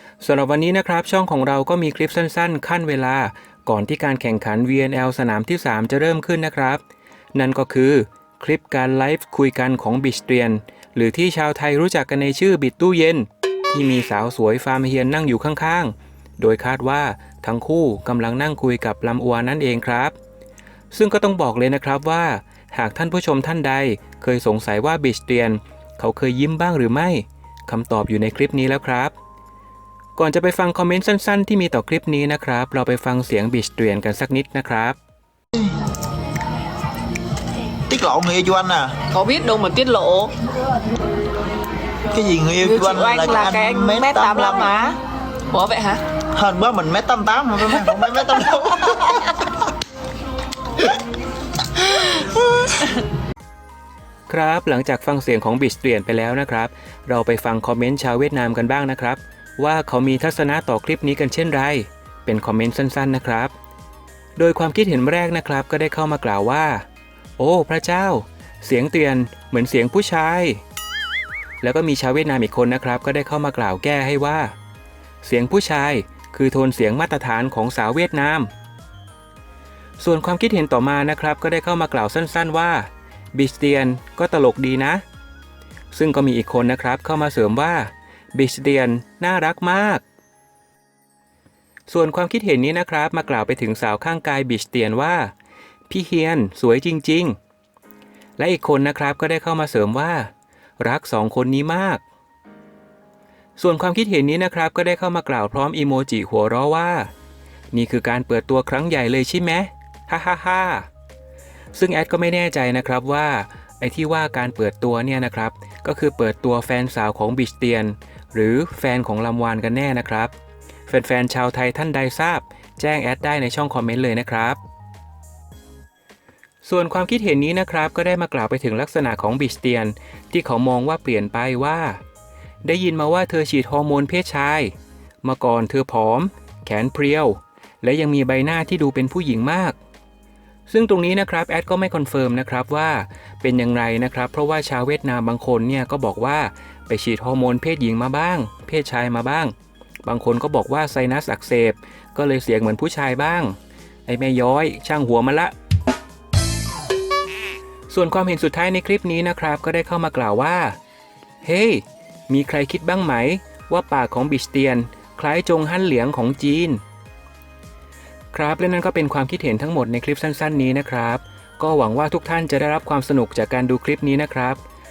สำหรับวันนี้นะครับ ช่องของเราก็มีคลิปสั้นๆ ขั้นเวลา ก่อนที่การแข่งขัน VNL สนามที่ 3 จะเริ่มขึ้นนะครับ นั่นก็คือคลิปการไลฟ์คุยกันของบิชเตียน หรือที่ชาวไทยรู้จักกันในชื่อบิดตู้เย็น ที่มีสาวสวยฟาร์มเฮียนนั่งอยู่ข้างๆ โดยคาดว่าทั้งคู่กำลังนั่งคุยกับลำอวานั่นเองครับ ซึ่งก็ต้องบอกเลยนะครับว่า หากท่านผู้ชมท่านใดเคยสงสัยว่าบิชเตียน เขาเคยยิ้มบ้างหรือไม่คำตอบอยู่ในคลิปนี้แล้วครับ ก่อนจะไปฟังคอมเมนต์สั้นๆ ที่มีต่อคลิปนี้นะครับ เราไปฟังเสียงบิชเตียนกันสักนิดนะครับ tiết lộ người yêu cho anh à Có biết đâu mà tiết lộ cái gì người yêu Người của chị anh Oanh là cái mét 85 má Ủa vậy hả? hơn bữa mình mét tám tám mà không phải mét tám đâu ครับ หลังจากฟังเสียงของบิชเตียนไปแล้วนะครับ เราไปฟังคอมเมนต์ชาวเวียดนามกันบ้างนะครับ ว่าเขามีทัศนะต่อคลิปนี้กันเช่นไร เป็นคอมเมนต์สั้นๆนะครับ โดยความคิดเห็นแรกนะครับ ก็ได้เข้ามากล่าวว่า โอ้ พระเจ้า เสียงเตียนเหมือนเสียงผู้ชาย แล้วก็มีชาวเวียดนามอีกคนนะครับ ก็ได้เข้ามากล่าวแก้ให้ว่า เสียงผู้ชายคือโทนเสียงมาตรฐานของสาวเวียดนาม ส่วนความคิดเห็นต่อมานะครับ ก็ได้เข้ามากล่าวสั้น ๆ ว่า บิชเตียนก็ตลกดีนะ ซึ่งก็มีอีกคนนะครับเข้ามาเสริมว่าบิชเตียนน่ารักมาก ส่วนความคิดเห็นนี้นะครับมากล่าวไปถึงสาวข้างกายบิชเตียนว่า พี่เฮียนสวยจริง ๆ และอีกคนนะครับก็ได้เข้ามาเสริมว่า รักสองคนนี้มาก ส่วนความคิดเห็นนี้นะครับก็ได้เข้ามากล่าวพร้อมอีโมจิหัวเราะว่า นี่คือการเปิดตัวครั้งใหญ่เลยใช่ไหมฮ่าฮ่าฮ่า ซึ่งแอดก็ไม่แน่ใจนะครับว่าไอ้ที่ว่าการเปิดตัวเนี่ยนะครับ ก็คือเปิดตัวแฟนสาวของบิชเตียน หรือแฟนของลำวานกันแน่นะครับ แฟนๆชาวไทยท่านใดทราบ แจ้งแอดได้ในช่องคอมเมนต์เลยนะครับส่วนความคิดเห็นนี้นะครับก็ได้มากล่าวไปถึงลักษณะของบิชเตียน ที่เขามองว่าเปลี่ยนไปว่า ได้ยินมาว่าเธอฉีดฮอร์โมนเพศชายเมื่อก่อนเธอผอม แขนเพรียว และยังมีใบหน้าที่ดูเป็นผู้หญิงมาก ซึ่งตรงนี้นะครับแอดก็ไม่คอนเฟิร์มนะครับว่าเป็นอย่างไรนะครับ เพราะว่าชาวเวียดนามบางคนเนี่ยก็บอกว่าไปฉีดฮอร์โมนเพศหญิงมาบ้าง เพศชายมาบ้าง บางคนก็บอกว่าไซนัสอักเสบก็เลยเสียงเหมือนผู้ชายบ้าง ไอ้แม่ย้อยช่างหัวมาละ ส่วนความเห็นสุดท้ายในคลิปนี้นะครับ ก็ได้เข้ามากล่าวว่า เฮ้ hey, มีใครคิดบ้างไหม ว่าปากของบิชเตียน คล้ายจงฮั่นเหลียงของจีน ครับและนั่นก็เป็นความคิดเห็นทั้งหมดในคลิปสั้น ๆ นี้นะครับ ก็หวังว่าทุกท่านจะได้รับความสนุกจากการดูคลิปนี้นะครับ